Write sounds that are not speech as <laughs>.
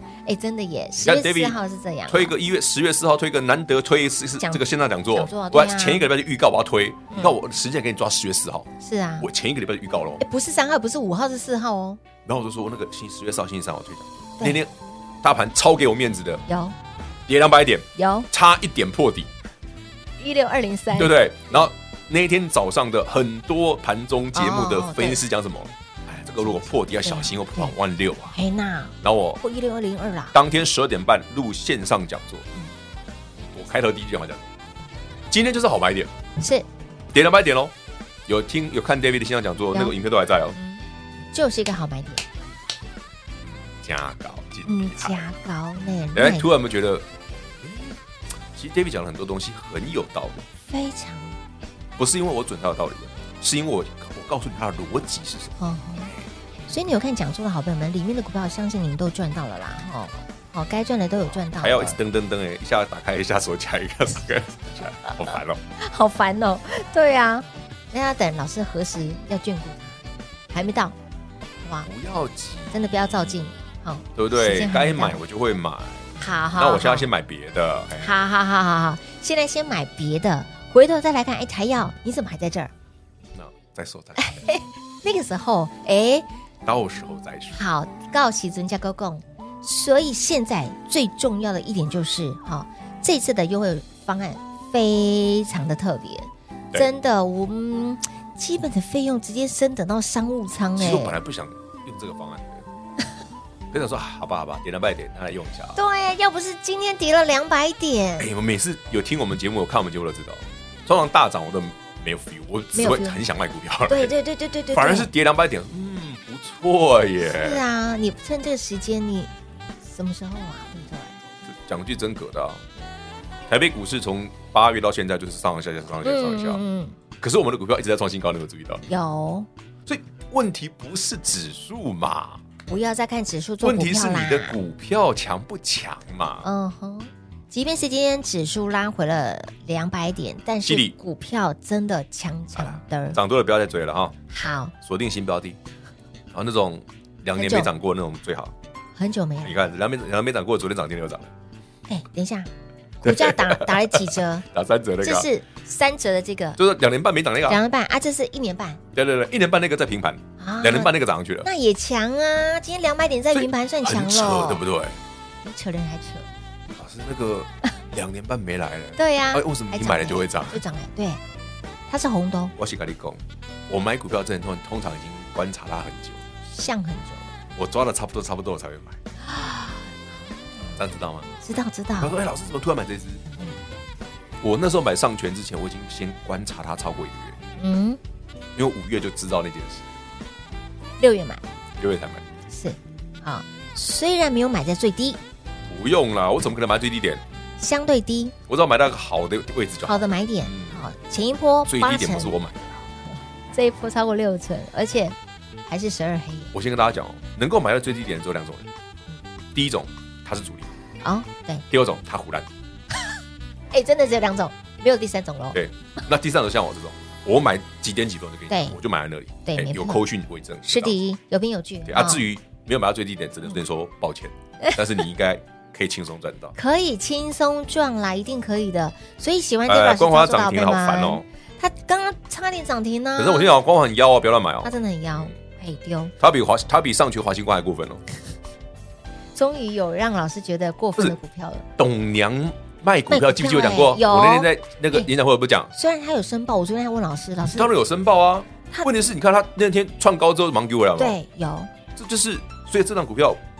哎，真的耶，十看月四 David 号是这样啊，推个一月十月四号推个难得推一次是讲这个线上讲座讲座啊，我对啊嗯前一个礼拜就预告我要推，那我时间给你抓十月四号，是啊，我前一个礼拜就预告了哦，哎，不是三号，不是五号，是四号哦，然后我就说那个星期十月四号星期三我推讲座，对那天大盘超给我面子的，有跌两百点，有差一点破底，一六二零三，对不对？然后那一天早上的很多盘中节目的哦分析师讲什么？哎，这个如果破底要小心，又破到万六啊。哎那然后我破一六二零二啦，当天十二点半录线上讲座，嗯我开头第一句讲话讲，今天就是好买点，是跌两百点喽。有听有看 David 的线上讲有座，嗯那个影片都还在哦。就是一个好买点，加高进嗯，厉害加高内哎，内突然有没有觉得，嗯其实 David 讲了很多东西很有道理，非常不是因为我准他有道理，是因为我我告诉你他的逻辑是什么。哦。所以你有看讲座的好朋友们，里面的股票，相信你们都赚到了啦，哦，哦，该赚的都有赚到了，还要一直噔噔噔哎，一下打开一下手加一下手 <laughs> 加一下， <laughs> 好烦哦。好烦哦。 <laughs> 对啊，那要等老师何时要眷顾他，还没到，哇，不要急，真的不要照镜，好、对不时对间？还没该到买我就会买，好好，那我现在好先买别的。哎好好好好好，现在先买别的，回头再来看。哎，台药，你怎么还在这儿？那再说再说，那个时候，哎，到时候再说。好，告喜尊家高共。所以现在最重要的一点就是，哈、这次的优惠方案非常的特别，对真的，我们基本的费用直接升等到商务舱其哎、实我本来不想用这个方案 <laughs> 的，跟他说啊好吧好吧，点两百点，拿来用一下啊。对，要不是今天跌了两百点哎，，你们每次有听我们节目、有看我们节目都知道，通常大涨我都没有 feel，我没只有会 feel 很想卖股票。对，对对对对对，反而是跌两百点，嗯，不错对是耶。啊，你趁这个时间，你什么时候啊？对不对？讲句真格的啊，台北股市从八月到现在就是上上下下、上上下下、上上下下。嗯，可是我们的股票一直在创新高，你有没有注意到？有，所以问题不是指数嘛，不要再看指数做问股题是票啊你啦。的股票强不强嘛？嗯哼，即便是今天指数拉回了两百点，但犀是利股票真的强强的。涨多了不要再追了哈，好，锁定新标的，然后那种两年没涨过那种最好。很久没有你。看两年两年没涨过，昨天涨，今天又涨了，哎，等一下，股价打打了几 <laughs> 折？打三折那这个啊，是三折的这个就是两年半没涨那个啊，两年半啊，这是一年半对对对，一年半那个在平盘，啊，两年半那个涨上去了，那也强啊。今天两百点在所以平盘算强很扯了，哦对不对？比扯人还扯。老师 <laughs> 那个两年半没来了，对呀、哎为什么还你涨买哎了就会涨就涨了，对，它是红的哦，我是跟你讲，我买股票之前通通常已经观察它很久，像很久了，我抓的差不多差不多我才会 <gasps> 买，这样知道吗？知道知他道 <laughs> 说：“哎、老师怎么突然买这只？”嗯我那时候买上权之前，我已经先观察它超过一个月，嗯，因为五月就知道那件事，六月买六月才买。是好，虽然没有买在最低，不用啦，我怎么可能买最低点？相对低，我只要买到一个好的位置就好。好的买点嗯，好，前一波最八低点不是我成，买的。这一波超过六成，而且还是十二黑我先跟大家讲哦，能够买到最低点只有两种人，第一种他是主力，哦，对，第二种他胡乱。哎，真的只有两种，没有第三种喽，对，那第三种像我这种，我买几点几分我就给你对讲，我就买在那里。对哎没有错扣讯为证。是知道。的，有凭有据对啊，哦。至于没有买到最低点，只能只能说抱歉，但是你应该可以轻松赚到可以轻松赚啦，一定可以的。所以喜欢这哎老师光华操作的涨停宝贝好烦们哦，它刚刚差点涨停呢。可是我听到光华很妖哦，不要乱买它哦，真的很妖，哎丢！它比华它比上去华星光还过分哦，终于有让老师觉得过分的股票了。董娘。卖股卖股票票记不记得我讲过？哎嗯有我那天在那个演讲会不是讲，虽然它有申报，我昨天还问老师，老师当然有申报啊它。问题是，你看它那天创高之后忙给我了嘛？对有这就是，所以这档股票